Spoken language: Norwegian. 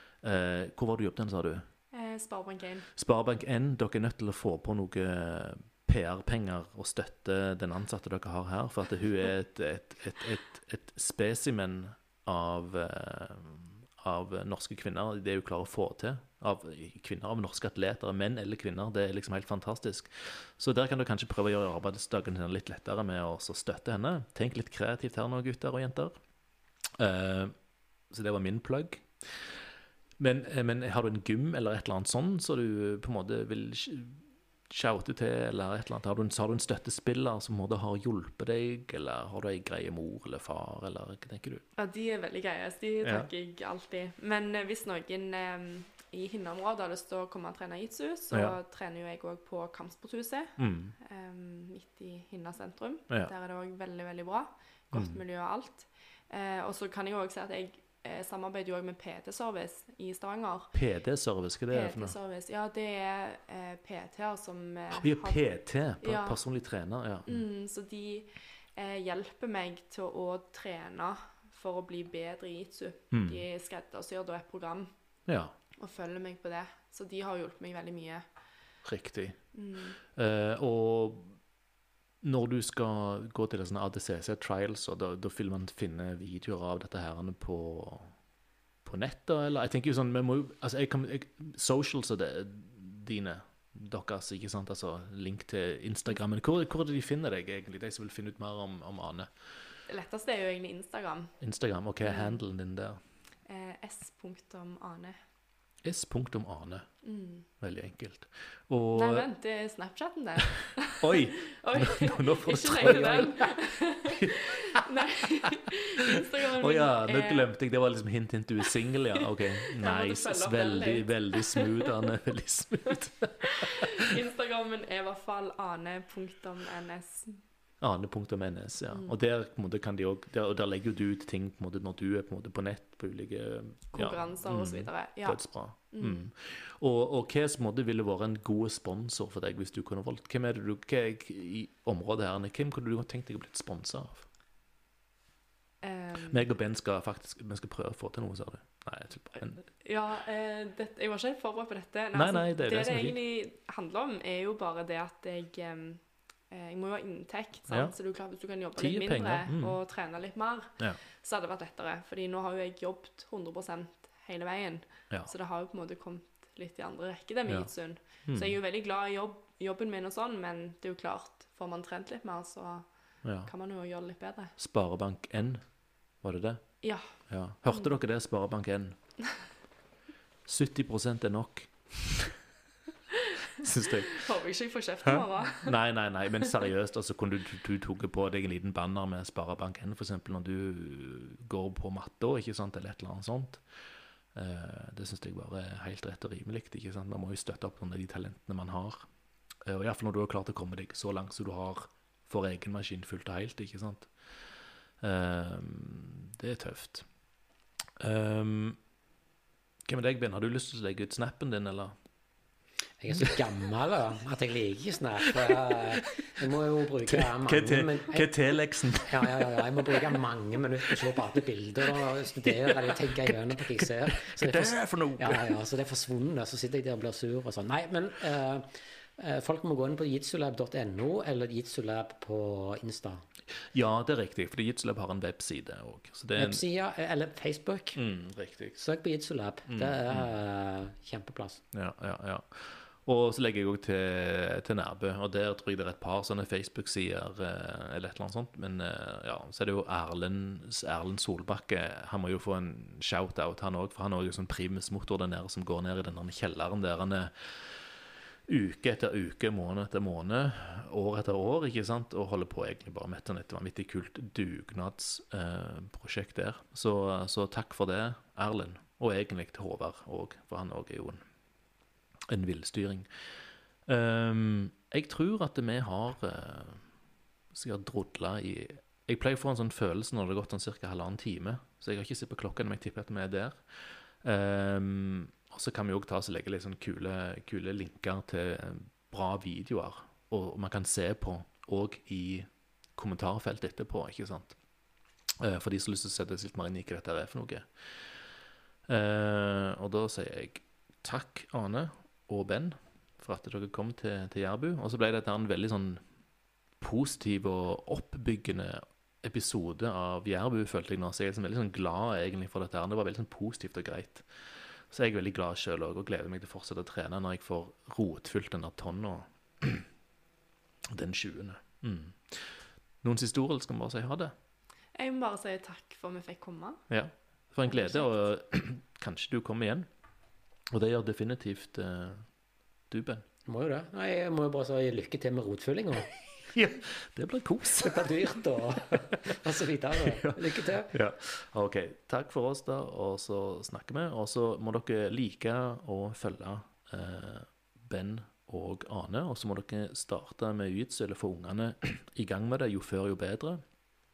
Uh, hvor var du jobbet hen, sa du? Eh, Sparebank1. Sparebank1, dere er nødt til å få på noe PR-penger og støtte den ansatte dere har her, for at hun er et, et, et, et, et spesimen av, eh, av norske kvinner, det hun klarer å få til. Av kvinner, av norske atleter, menn eller kvinner. Det er liksom helt fantastisk. Så der kan du kanskje prøve å gjøre arbeidsdagen din litt lettere med å så støtte henne. Tenk litt kreativt her nå, gutter og jenter. Uh, så det var min plugg. Men, eh, men har du en gym eller et eller annet sånn, så du på en måte vil sh- shoute til, eller et eller annet? Har du en, har du en støttespiller som måtte ha måte har hjulpet deg, eller har du ei greie mor eller far, eller hva tenker du? Ja, de er veldig greie. så De Ja. takker jeg alltid. Men eh, hvis noen i Hinna-området har lyst til å komme og trene jitsu, så Ja. trener jo jeg òg på Kampsporthuset Mm. um, midt i Hinna sentrum. Ja. Der er det òg veldig, veldig bra. Godt Mm. miljø og alt. Uh, og så kan jeg òg si at jeg eh, samarbeider jo òg med PT-service i Stavanger. PT-service, hva er det for noe? Ja, det er eh, PT-er som eh, Vi er PT, per- Ja. personlig trener, ja. Mm, så de eh, hjelper meg til å trene for å bli bedre i jitsu. Mm. De skreddersyr da et program Ja, og følger meg på det. Så de har hjulpet meg veldig mye. riktig. Mm. Eh, og når du skal gå til sånne ADCC trials, og da, da vil man finne videoer av dette her på, på nettet, eller? Jeg tenker jo sånn, må altså jeg kan, jeg, socials er det, dine, deres, ikke sant, altså link til Instagrammen, hvor, hvor er det de finner deg egentlig, de som vil finne ut mer om, om Ane? Det letteste er jo egentlig Instagram. Instagram, er Mm. handelen din der? Eh, S.ane. S.Ane, Mm. veldig enkelt. Og, Nei, vent, det er Snapchaten, det. oi, Oi, nå, nå får du den. Nei, Instagramen Å ja, nå glemte jeg. Det var liksom hint, hint, du er singel, ja. Ok, nice. Veldig, veldig smooth, Ane. Veldig smooth. Instagrammen er i hvert fall ane.ns. Ane.ns, ja. Mm. Og der, på måte, kan de også, der, der legger du ut ting på måte, når du er på, måte, på nett, på ulike ja, Konkurranser og så mm, videre. Ja. Dødsbra. Mm. Og, og hva som måte ville vært en god sponsor for deg hvis du kunne valgt? Hvem er det du, hva I området her, hvem kunne du tenkt deg å bli sponsa av? Um, Meg og Ben skal faktisk vi skal prøve å få til noe, sa du. Nei, jeg tuller bare. Ja, eh, det, jeg var ikke helt forberedt på dette. Nei, nei, nei, det er det det er fint. egentlig handler om, er jo bare det at jeg eh, Jeg må jo ha inntekt, sant? Ja. så du, kan, hvis du kan jobbe Tid litt er mindre mm. og trene litt mer, Ja. så hadde det vært lettere. Fordi nå har jo jeg jobbet 100 hele veien, Ja. så det har jo på en måte kommet litt i andre rekke, det med Ja. jitsuen. Mm. Så jeg er jo veldig glad i jobb, jobben min og sånn, men det er jo klart, får man trent litt mer, så kan man jo gjøre det litt bedre. Sparebank1, var det det? Ja. Ja. Hørte dere det, Sparebank1? 70 er nok. Syns jeg. Håper ikke jeg får kjeft i morgen. Nei, nei, nei, men seriøst, altså kunne du, du tok på deg en liten banner med Sparebank1, for eksempel, når du går på matta, ikke sant, eller et eller annet sånt. Uh, det syns jeg bare er helt rett og rimelig. ikke sant? Man må jo støtte opp under de talentene man har. Uh, og Iallfall når du har klart å komme deg så langt som du har for egen maskin fullt og helt. ikke sant? Eh, det er tøft. Um, hva med deg, Ben? Har du lyst til å legge ut snappen din, eller? Jeg er så gammel da, at jeg liker ikke Snap. Jeg, jeg må jo bruke mange Hva er T-leksen? ja, ja, ja, jeg må bruke mange minutter på å se på alle bilder og studere eller tenke gjennom hva jeg ser. Hva det er det for noe? Ja, ja, så det er forsvunnet, så sitter jeg der og blir sur og sånn. Nei, men eh, eh, folk må gå inn på jitsulab.no eller jitsulab på Insta. Ja, det er riktig, for Jitsulab har en webside òg. Eh, eller Facebook. mm, Riktig. Søk på Jitsulab. Det er eh, kjempeplass. Ja, ja, ja. Og så legger jeg òg til, til Nærbø, og der tror jeg det er et par sånne Facebook-sider eh, eller et eller annet sånt. Men eh, ja, så er det jo Erlend, Erlend Solbakke. Han må jo få en shout-out, han òg, for han er jo sånn primusmotor der nede som går ned i den kjelleren der han er uke etter uke, måned etter måned, år etter år, ikke sant, og holder på egentlig bare med et vanvittig kult dugnadsprosjekt der. Så, så takk for det, Erlend, og egentlig til Håvard òg, for han òg er jo en en villstyring. Um, jeg tror at vi har uh, sikkert drodla i Jeg pleier å få en sånn følelse når det har gått sånn ca. halvannen time, så jeg har ikke sett på klokka, men jeg tipper at vi er der. Um, og så kan vi òg legge litt sånn kule, kule linker til bra videoer, og man kan se på òg i kommentarfeltet etterpå, ikke sant. Uh, for de som har lyst til å sette seg litt mer inn i hva dette er for noe. Uh, og da sier jeg takk, Ane og Ben, for at dere kom til, til Jærbu. Og så ble dette en veldig sånn positiv og oppbyggende episode av Jærbu, følte jeg nå. Så jeg er liksom veldig sånn glad egentlig for dette. her. Det var veldig sånn positivt og greit. Så jeg er veldig glad sjøl òg, og gleder meg til å fortsette å trene når jeg får rotfylt den der tonna den 20. Mm. Ord, eller skal vi bare si ha det? Jeg må bare si takk for at vi fikk komme. Ja. For en glede, og kanskje du kommer igjen. Og det gjør definitivt uh, du, Ben. Må jo det. Nei, jeg må jo bare si lykke til med rotfyllinga. Ja, det blir kos. Det blir dyrt og, og så videre. Lykke til. Ja. OK. Takk for oss, da, og så snakker vi. Og så må dere like å følge eh, Ben og Ane. Og så må dere starte med jiu-jitsu, eller få ungene i gang med det. Jo før, jo bedre.